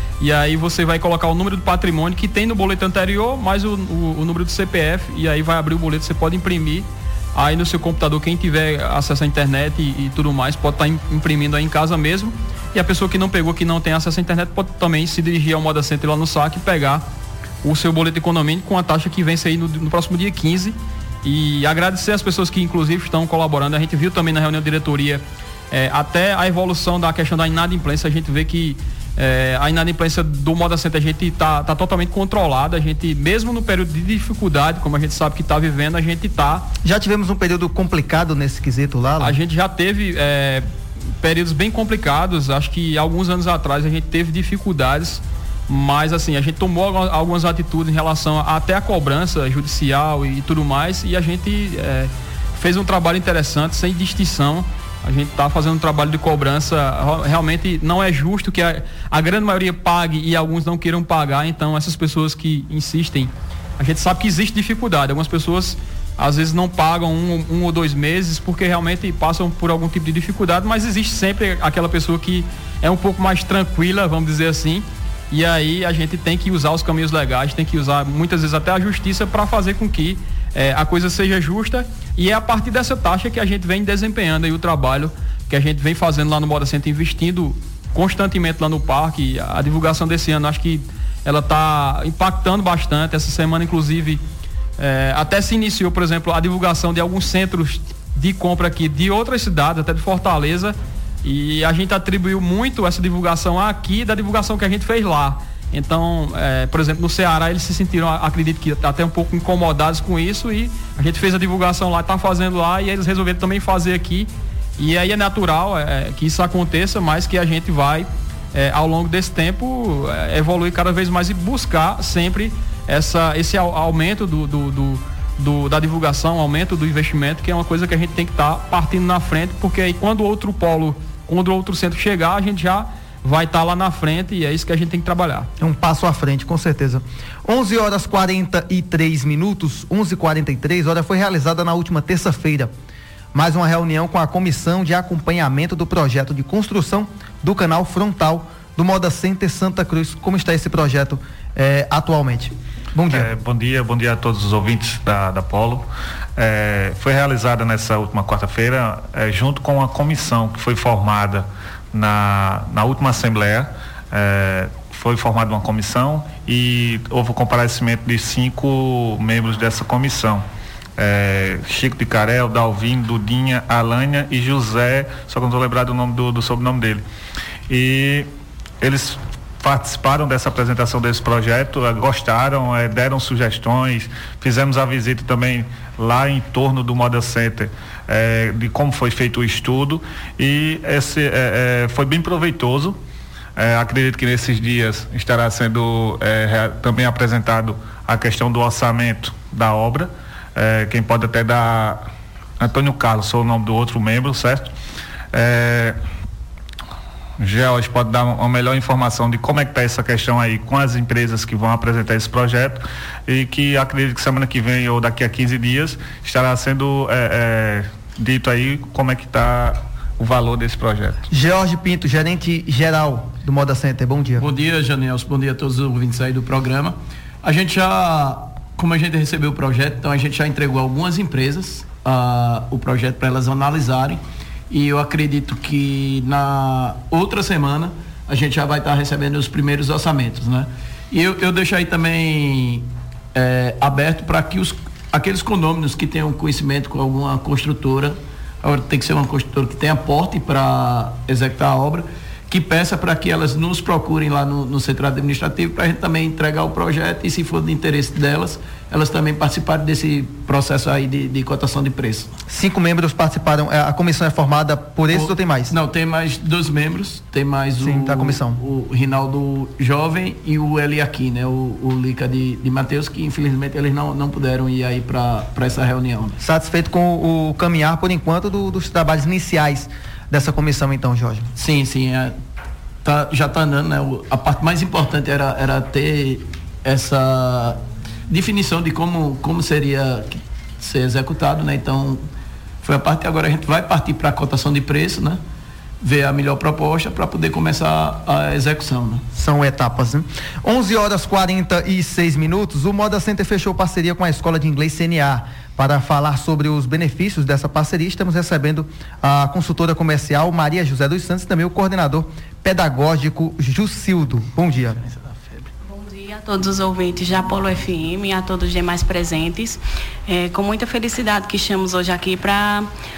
e aí você vai colocar o número do patrimônio que tem no boleto anterior, mais o, o, o, número do CPF, e aí vai abrir o boleto, você pode imprimir. Aí no seu computador, quem tiver acesso à internet e, e tudo mais, pode estar tá imprimindo aí em casa mesmo. E a pessoa que não pegou, que não tem acesso à internet, pode também se dirigir ao Moda Center lá no saque e pegar o seu boleto econômico com a taxa que vence aí no, no próximo dia 15. E agradecer as pessoas que inclusive estão colaborando. A gente viu também na reunião de diretoria é, até a evolução da questão da inadimplência, a gente vê que É, a inadimplência do Moda Center a gente está tá totalmente controlada. A gente, mesmo no período de dificuldade, como a gente sabe que está vivendo, a gente está. Já tivemos um período complicado nesse quesito lá? lá? A gente já teve é, períodos bem complicados. Acho que alguns anos atrás a gente teve dificuldades, mas assim, a gente tomou algumas atitudes em relação a, até a cobrança judicial e, e tudo mais, e a gente é, fez um trabalho interessante, sem distinção a gente está fazendo um trabalho de cobrança. Realmente não é justo que a, a, grande maioria pague e alguns não queiram pagar. Então, essas pessoas que insistem, a gente sabe que existe dificuldade. Algumas pessoas às vezes não pagam um, um ou dois meses porque realmente passam por algum tipo de dificuldade, mas existe sempre aquela pessoa que é um pouco mais tranquila, vamos dizer assim. E aí a gente tem que usar os caminhos legais, tem que usar muitas vezes até a justiça para fazer com que é, a coisa seja justa e é a partir dessa taxa que a gente vem desempenhando aí o trabalho que a gente vem fazendo lá no Moda Center, investindo constantemente lá no parque. A divulgação desse ano, acho que ela está impactando bastante. Essa semana, inclusive, é, até se iniciou, por exemplo, a divulgação de alguns centros de compra aqui de outras cidades, até de Fortaleza. E a gente atribuiu muito essa divulgação aqui da divulgação que a gente fez lá. Então, é, por exemplo, no Ceará eles se sentiram, acredito que até um pouco incomodados com isso e a gente fez a divulgação lá, está fazendo lá e eles resolveram também fazer aqui. E aí é natural é, que isso aconteça, mas que a gente vai, é, ao longo desse tempo, é, evoluir cada vez mais e buscar sempre essa, esse aumento do, do, do, do, da divulgação, aumento do investimento, que é uma coisa que a gente tem que estar tá partindo na frente, porque aí quando outro polo, quando outro centro chegar, a gente já vai estar tá lá na frente e é isso que a gente tem que trabalhar. É um passo à frente, com certeza. 11 horas 43 minutos, 11:43, hora foi realizada na última terça-feira mais uma reunião com a comissão de acompanhamento do projeto de construção do canal frontal do Moda Center Santa Cruz. Como está esse projeto eh, atualmente? Bom dia. É, bom dia, bom dia a todos os ouvintes da, da Polo. É, foi realizada nessa última quarta-feira, é, junto com a comissão que foi formada na, na última Assembleia, é, foi formada uma comissão e houve o comparecimento de cinco membros dessa comissão. É, Chico de Carel, Dalvin, Dudinha, Alânia e José, só que não estou lembrado do nome do, do sobrenome dele. E eles participaram dessa apresentação desse projeto, é, gostaram, é, deram sugestões, fizemos a visita também lá em torno do Moda Center é, de como foi feito o estudo e esse é, é, foi bem proveitoso. É, acredito que nesses dias estará sendo é, também apresentado a questão do orçamento da obra. Quem pode até dar Antônio Carlos, sou o nome do outro membro, certo? É, George pode dar uma melhor informação de como é que está essa questão aí com as empresas que vão apresentar esse projeto e que acredito que semana que vem ou daqui a 15 dias estará sendo é, é, dito aí como é que está o valor desse projeto. Jorge Pinto, gerente geral do Moda Center, bom dia. Bom dia, Janelson, bom dia a todos os ouvintes aí do programa. A gente já, como a gente recebeu o projeto, então a gente já entregou algumas empresas uh, o projeto para elas analisarem e eu acredito que na outra semana a gente já vai estar tá recebendo os primeiros orçamentos, né? E eu, eu deixo aí também é, aberto para que os, aqueles condôminos que tenham conhecimento com alguma construtora, agora tem que ser uma construtora que tenha porte para executar a obra, que peça para que elas nos procurem lá no, no centro administrativo para a gente também entregar o projeto e se for de interesse delas, elas também participarem desse processo aí de, de cotação de preço. Cinco membros participaram, é, a comissão é formada por esses o, ou tem mais? Não, tem mais dois membros, tem mais Sim, o, da comissão. o Rinaldo Jovem e o Eli aqui, né? O, o Lica de, de Matheus, que infelizmente eles não, não puderam ir aí para essa reunião. Né? Satisfeito com o caminhar, por enquanto, do, dos trabalhos iniciais dessa comissão, então, Jorge? Sim, sim. É, tá, já está andando, né? O, a parte mais importante era, era ter essa definição de como, como seria ser executado, né? Então, foi a parte agora a gente vai partir para a cotação de preço, né? Ver a melhor proposta para poder começar a execução, né? São etapas, né? 11 horas 46 minutos. O Moda Center fechou parceria com a Escola de Inglês CNA para falar sobre os benefícios dessa parceria, estamos recebendo a consultora comercial Maria José dos Santos e também o coordenador pedagógico Jucildo. Bom dia. Bom dia a todos os ouvintes da Apolo FM e a todos os demais presentes. É, com muita felicidade que estamos hoje aqui para